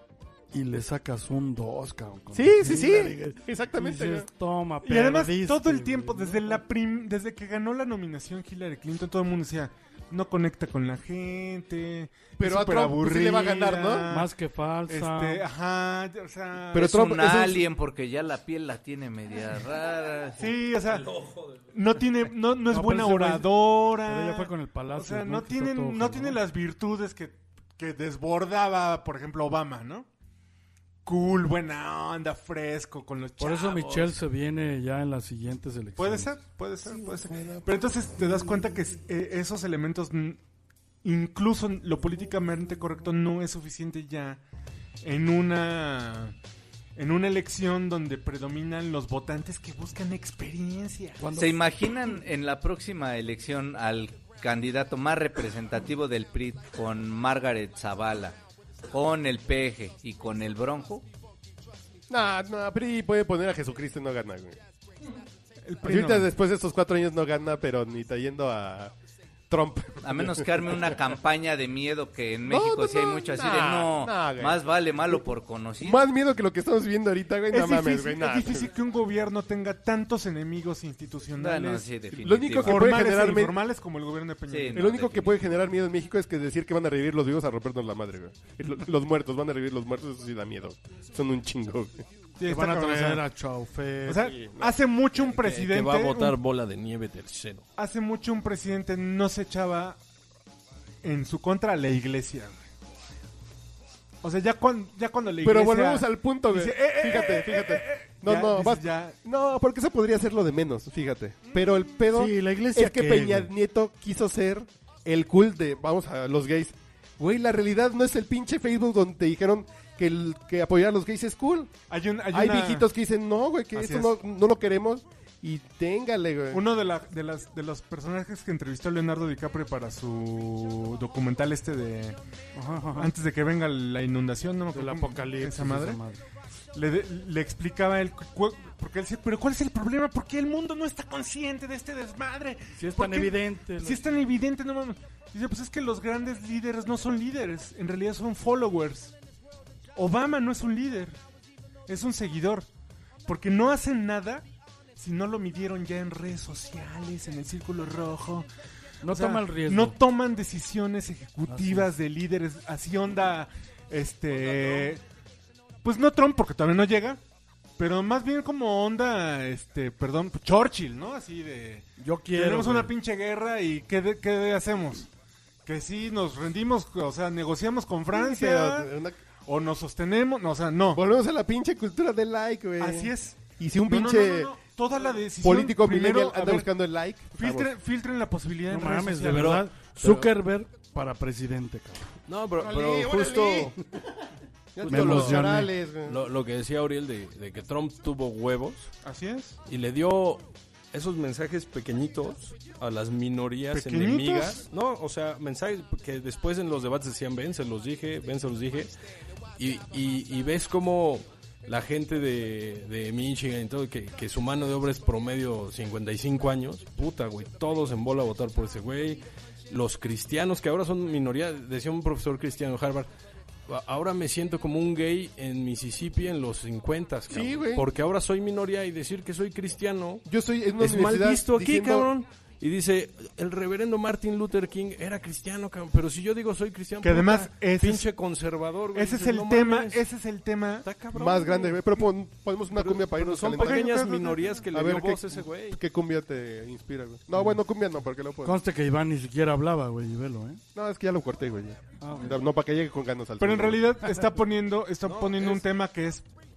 Y le sacas un 2, cabrón. con- Sí, sí, sí. Dices, Exactamente. güey. toma, Y además, perdiste, todo el güey, tiempo, ¿no? desde la prim- desde que ganó la nominación Hillary Clinton, todo el mundo decía, no conecta con la gente. Pero es a Trump, superaburrida, pues, sí le va a ganar, ¿no? Más que falsa. Este, ajá, o sea. Pero es Trump un es un- alien porque ya la piel la tiene media rara. Sí, o sea, no tiene, no, no es No, buena pero ese güey- oradora. pero ya fue con el o palacio. sea, no, Que está todo tienen, no tiene jalado. las virtudes que, que desbordaba, por ejemplo, Obama, ¿no? Cool, buena onda, fresco, con los Por eso chavos. Michelle se viene ya en las siguientes elecciones. Puede ser, puede ser, puede ser. Pero entonces te das cuenta que es- eh, esos elementos, mm, incluso lo políticamente correcto, no es suficiente ya en una en una elección donde predominan los votantes que buscan experiencia. Cuando- ¿Se imaginan en la próxima elección al candidato más representativo del PRI con Margaret Zavala con el peje y con el bronco. No, no, PRI puede poner a Jesucristo y no gana, güey. Y El ahorita primero. después de estos cuatro años no gana, pero ni trayendo a Trump. A menos que arme una campaña de miedo que en México no, sí hay no, mucho así no, de no, no, güey. más vale malo por conocido. Más miedo que lo que estamos viviendo ahorita, güey. Es, No mames, difícil, güey. nah. es difícil que un gobierno tenga tantos enemigos Ah, no, institucionales, sí, definitivo. Lo único que- puede formales e generarme- informales como el gobierno de Peña. Sí, Nieto. El No, único que puede generar miedo en México es que decir que van a revivir los vivos a rompernos la madre, güey. Y lo- Los muertos, van a revivir los muertos, eso sí da miedo. Son un chingo, güey. Sí, Que está van a cabrón, o sea, traer a Chaufe. O sea, hace mucho un Presidente. presidente, va a votar bola de nieve tercero. hace mucho un presidente no se echaba en su contra a la iglesia. güey. O sea, ya cuando, ya cuando la iglesia... Pero volvemos al punto, güey. dice, eh, eh, Fíjate, fíjate. No, ya, no, dices, vas- ya. No, porque eso podría ser lo de menos, fíjate. Pero el pedo Sí, la iglesia es que qué, Peña güey. Nieto quiso ser el cool de, vamos a los gays. Güey, la realidad no es el pinche Facebook donde te dijeron que, el, que apoyar a los gays es cool. Hay, un, hay, Hay, una- viejitos que dicen, no, güey, que Así eso no, no lo queremos. Y téngale, güey. Uno de, la- de, las, de los personajes que entrevistó Leonardo DiCaprio para su documental este de... Ajá, ajá, ajá. Antes de que venga la inundación, ¿no? me Del acuerdo Ah, cómo- apocalipsis. Esa madre. le, de- le explicaba él cu- cu- porque él decía, pero ¿cuál es el problema? ¿Por qué el mundo no está consciente de este desmadre? Si es ¿Por tan qué- evidente. Si es tan evidente, no mames. Dice, pues es que los grandes líderes no son líderes, en realidad son followers. Obama no es un líder, es un seguidor, porque no hacen nada si no lo midieron ya en redes sociales, en el círculo rojo. no O sea, toma el riesgo. No toman decisiones ejecutivas de líderes, así onda, este... Pues no Trump, porque todavía no llega, pero más bien como onda, este, perdón, Churchill, ¿no? Así de... Yo quiero. Tenemos güey. una pinche guerra y ¿qué, de- qué hacemos? Que si nos rendimos, o sea, negociamos con Francia Pero, una- o nos sostenemos, no, o sea, no. volvemos a la pinche cultura del like, güey. Así es. Y si un No, no, pinche no, no, no. Toda la decisión político primero, millennial a anda ver, buscando el like. filtren, filtren la posibilidad No en redes mames, de sociales. verdad. Zuckerberg para presidente, cabrón. No, pero, Órale, pero órale. justo, justo Ya te Me lo, los emocioné. orales, güey. lo- lo que decía Auriel de, de que Trump tuvo huevos Así es. y le dio esos mensajes pequeñitos a las minorías ¿Pequeñitos? enemigas. No, o sea, mensajes que después en los debates decían, ven, se los dije, ven, se los dije. Y, y- y ves como la gente de, de Michigan y todo, que, que su mano de obra es promedio 55 años. Puta, güey, todos en bola a votar por ese güey. Los cristianos, que ahora son minoría, decía un profesor cristiano de Harvard. "A- Ahora me siento como un gay en Mississippi en los 50, Sí, cabrón, güey. porque ahora soy minoría y decir que soy cristiano Yo estoy en una es mal universidad visto aquí, diciendo- cabrón. Y dice, el reverendo Martin Luther King era cristiano, cabrón. Pero si yo digo soy cristiano, Que además ese pinche conservador, güey. Ese es dices, el "No tema, mames, ese es el tema. está cabrón, más güey". grande, güey. Pero pon- ponemos una cumbia para Pero irnos son calentando. pequeñas minorías que A le ver, dio ¿qué- voz a ese güey. ¿Qué cumbia te inspira, güey? No, bueno, cumbia no, porque lo Pues. puedo. Conste que Iván ni siquiera hablaba, güey, y velo, ¿eh? No, es que ya lo corté, güey. ya. Ah, No, no, para que llegue con ganas al Pero en final. realidad está poniendo, está poniendo un tema que es